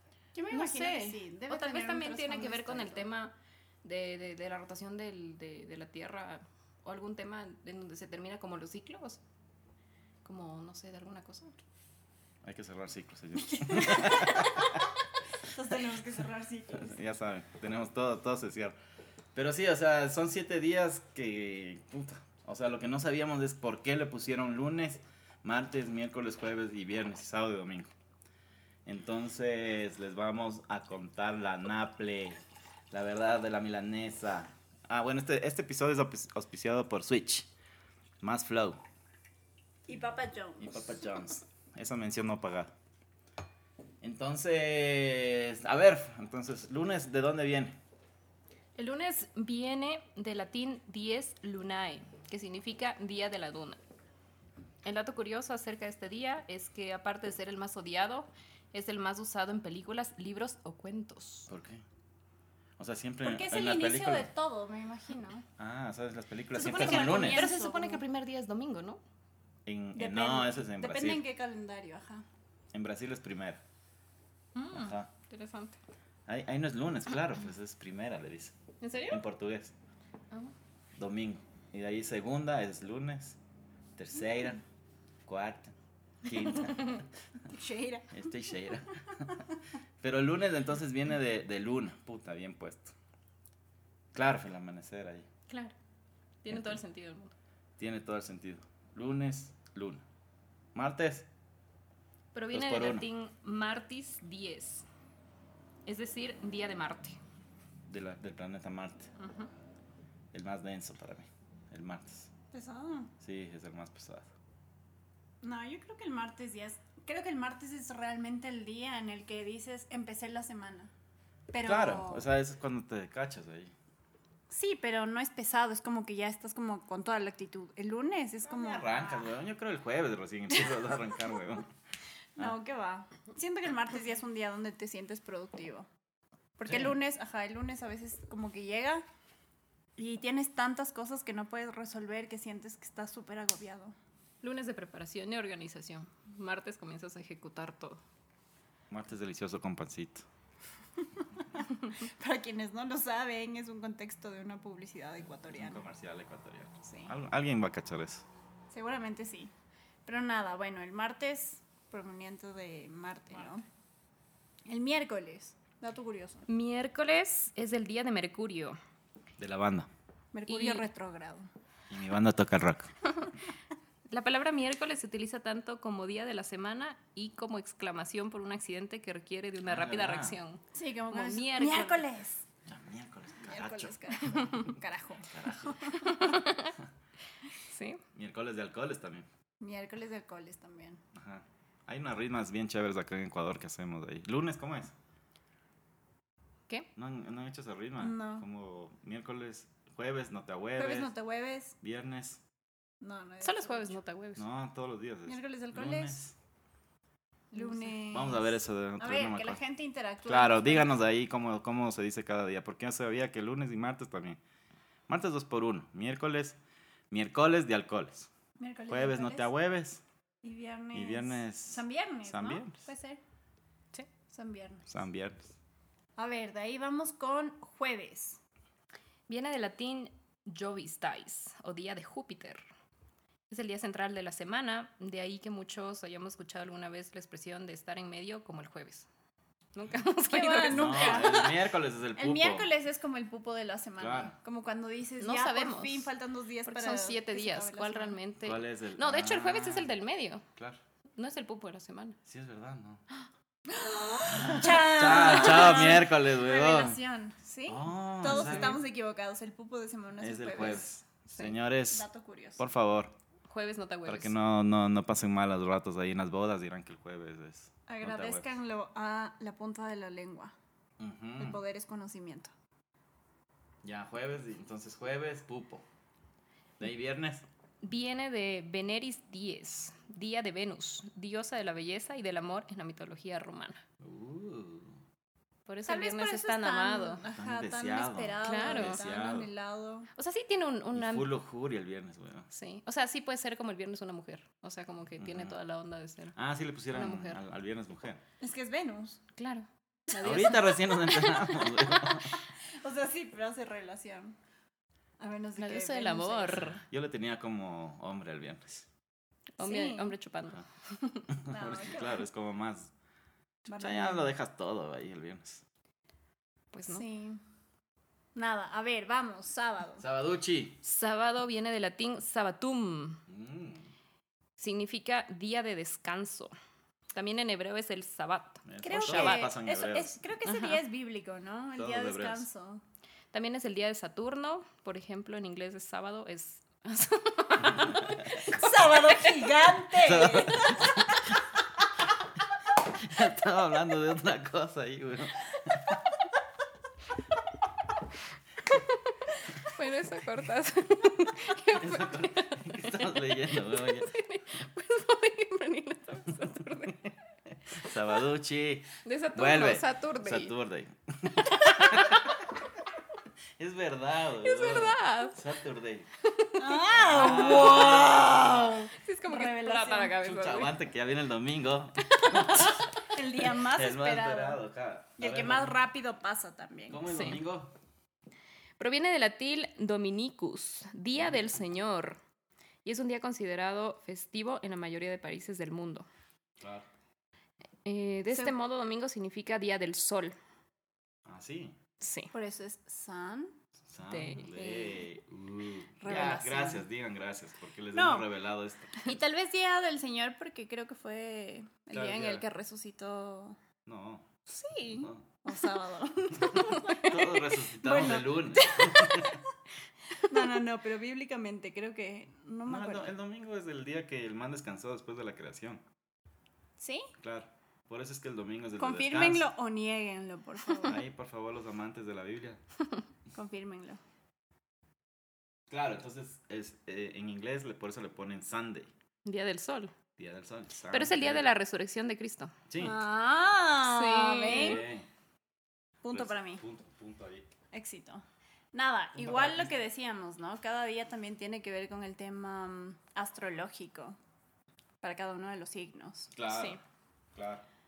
Yo me No imagino sé. que sí. debe o tal tener vez un también tiene que trasfondo ver con el histórico. tema de, de- de la rotación del- de, de la Tierra o algún tema en donde se termina como los ciclos. Como, no sé, de alguna cosa. Hay que cerrar ciclos, señor. Entonces tenemos que cerrar ciclos. ya saben, tenemos todo, todo se cierra. Pero sí, o sea, son siete días que. puta, o sea, lo que no sabíamos es por qué le pusieron lunes, martes, miércoles, jueves y viernes, y sábado y domingo. Entonces, les vamos a contar la Naple, la verdad de la milanesa. Ah, bueno, este, este episodio es auspici- auspiciado por Switch, más Flow Y Papa Jones. y Papa John's. Esa mención no pagada. Entonces, a ver, entonces, lunes, ¿de dónde viene? El lunes viene del latín dies lunae, que significa día de la luna. El dato curioso acerca de este día es que aparte de ser el más odiado, es el más usado en películas, libros o cuentos. ¿Por qué? O sea, siempre Porque es en el las inicio películas. de todo, me imagino. Ah, sabes, las películas Se siempre supone que hacen no lunes. comienza. Pero se supone que el primer día es domingo, ¿no? En- en- Depende. no, eso es en Depende Brasil. en qué calendario, ajá. En Brasil es primera. Mm, Ajá. Interesante. Ahí, ahí no es lunes, Ah. claro, pues es primera, le dice. ¿En En serio? portugués. Ah. Domingo. Y de ahí segunda es lunes. Tercera. Mm. Cuarta. Quinta. Cheira. es tercera. Pero el lunes entonces viene de, de luna. Puta, bien puesto. Claro, fue el amanecer ahí. Claro. Tiene todo el sentido del mundo. Tiene todo el sentido. Lunes, luna. Martes. Pero viene Dos por del uno. latín martis 10. Es decir, día de Marte. de la- del planeta Marte. Ujú. El más denso para mí. El martes. Pesado. Sí, es el más pesado. No, yo creo que el martes ya es. Creo que el martes es realmente el día en el que dices empecé la semana. Pero. Claro, o sea, eso es cuando te cachas ahí. Sí, pero no es pesado, es como que ya estás como con toda la actitud. El lunes Ah, es como. Arrancas, weón. Yo creo el jueves recién empiezas a arrancar, weón. No, que va. Siento que el martes ya es un día donde te sientes productivo. Porque el Sí. lunes, ajá, el lunes a veces como que llega y tienes tantas cosas que no puedes resolver que sientes que estás súper agobiado. Lunes de preparación y organización. Martes comienzas a ejecutar todo. Martes delicioso con pancito. Para quienes no lo saben, es un contexto de una publicidad Un ecuatoriana. comercial ecuatoriano. Sí. Al- alguien va a cachar eso. Seguramente sí. Pero nada, bueno, el martes, proveniente de Marte, ¿no? El miércoles, dato curioso. Miércoles es el día de Mercurio. De la banda. Mercurio Y- retrógrado. Y mi banda toca rock. La palabra miércoles se utiliza tanto como día de la semana y como exclamación por un accidente que requiere de una Ah, rápida ¿verdad? reacción. Sí, como, Como que es- miércoles. Miércoles. Ya, miércoles, caracho. Miércoles, carajo. carajo. ¿Sí? Miércoles de alcoholes también. Miércoles de alcoholes también. Ajá. Hay unas ritmas bien chéveres acá en Ecuador que hacemos ahí. Lunes, ¿cómo es? ¿Qué? ¿No han, no han hecho esa ritma? No. Como miércoles, jueves, no te ahueves. Jueves no te hueves. Viernes. No, no. Solo los jueves, no te hueves. No, todos los días. es Pues, Miércoles de alcoholes. lunes. Lunes. Vamos a ver eso de A otro, ver, no me que la acuerdo. gente interactúe. Claro, díganos ahí cómo, cómo se dice cada día, porque yo sabía que lunes y martes también. Martes 2 por 1 miércoles, miércoles de alcoholes. Miércoles de Jueves no te alcoholes. ahueves, Y viernes. Y viernes- San viernes. San ¿no? viernes. Puede ser. Sí. San viernes. San Viernes. A ver, de ahí vamos con jueves. Viene del latín Jovis Dies, o día de Júpiter. Es el día central de la semana, de ahí que muchos hayamos escuchado alguna vez la expresión de estar en medio como el jueves. Nunca hemos ¿Qué oído va? eso. No. Nunca. No, el miércoles es el El pupo. miércoles es como el pupo de la semana. Claro. Como cuando dices, No ya sabemos. por fin faltan dos días Porque son para. siete que se días. acabe la ¿Cuál semana. realmente? ¿Cuál es el? No, de hecho el jueves Ah, es el del medio. Claro, No es el pupo de la semana. sí es verdad, ¿no? ¡Chan! Chao, chao, miércoles, weón. Ah. Revelación, ¿sí? Ah, Todos ¿sabe? estamos equivocados. El pupo de semana es, Es el el jueves. jueves. Señores, Dato curioso. por favor, Jueves no te hueves. para pues. que no, no, no pasen malos ratos ahí en las bodas, dirán que el jueves es. no te ahueves. Agradezcanlo a la punta de la lengua. Ujú. El poder es conocimiento. Ya, jueves, y entonces jueves, pupo. De ahí viernes. Viene de Veneris 10, día de Venus, diosa de la belleza y del amor en la mitología romana. Uh, Por eso Tal el vez viernes por es eso tan es tan- amado. Ajá, tan, deseado. esperado, Claro. tan Deseado. anhelado. O sea, sí tiene un, y una... full lujuria el viernes, weón. Sí, o sea, sí puede ser como el viernes una mujer. O sea, como que tiene Ujú. toda la onda de ser. Ah, sí le pusieron Una mujer. Al, al viernes mujer. Es que es Venus. Claro. La diosa. Ahorita recién nos enteramos, weón. O sea, sí, pero hace relación. A menos de La que diosa del Venus amor. Yo le tenía como hombre al viernes. Hombre, Sí. hombre chupando. Ajá. es- No, Porque, qué claro, es como más. va. Ya, ya lo dejas todo ahí el viernes. Pues no. Sí. Nada, a ver, vamos, sábado. Sabaduchi. Mm, Sábado viene del latín sabatum. Significa día de descanso. También en hebreo es el sabbat. Creo Todo que, eso es- creo que ese Ajá. día es bíblico, ¿no? El Todos día de hebreos. descanso. También es el día de Saturno. Por ejemplo, en inglés es sábado. Es... ¡Sábado gigante! Estaba hablando de otra cosa ahí, weón. Bueno, eso cortas. ¿Qué estabas leyendo, weón? Ya. pues no dije Manila, estaba en Saturday. Sabaduchi. De Saturno, Vuelve. Saturday. Saturday. es verdad, weón. Es verdad. Saturday. ¡Ah! Ah, Sí, es como que para, para acá. mejor, Chucha, güey. aguante que ya viene el domingo. El día más el más esperado. esperado, ja. Y el A que ver, más ¿no? rápido pasa también. ¿Cómo el Sí. domingo? Proviene del latín Dominicus, Día del Señor. Y es un día considerado festivo en la mayoría de países del mundo. Claro. Eh, de este Seg- modo, domingo significa Día del Sol. Ah, sí. Sí. Por eso es San. Sandley. Uh, ya, Revelación. gracias, digan gracias, porque les No. hemos revelado esto. Y tal vez Día del Señor, porque creo que fue el Claro, día en ya. el que resucitó. No, Sí. no. O sábado. Todos resucitamos Bueno. el lunes. No, no, no, pero bíblicamente creo que. No No, me el, acuerdo. do- el domingo es el día que el man descansó después de la creación. ¿Sí? Claro. Por eso es que el domingo es el de Confírmenlo descanso. o nieguenlo, por favor. Ahí, por favor, los amantes de la Biblia. Confírmenlo. Claro, entonces es, eh, en inglés le- por eso le ponen Sunday, Día del Sol. Día del Sol. Pero es el día de la Sunday. resurrección de Cristo. Sí. Ah, Sí. ¿ven? Bien. Punto Pues, para mí. Punto, punto ahí. Éxito. Nada, Punto igual para lo que decíamos, ¿no? Cada día también tiene que ver con el tema mm, astrológico para cada uno de los signos. Claro. Sí. Claro.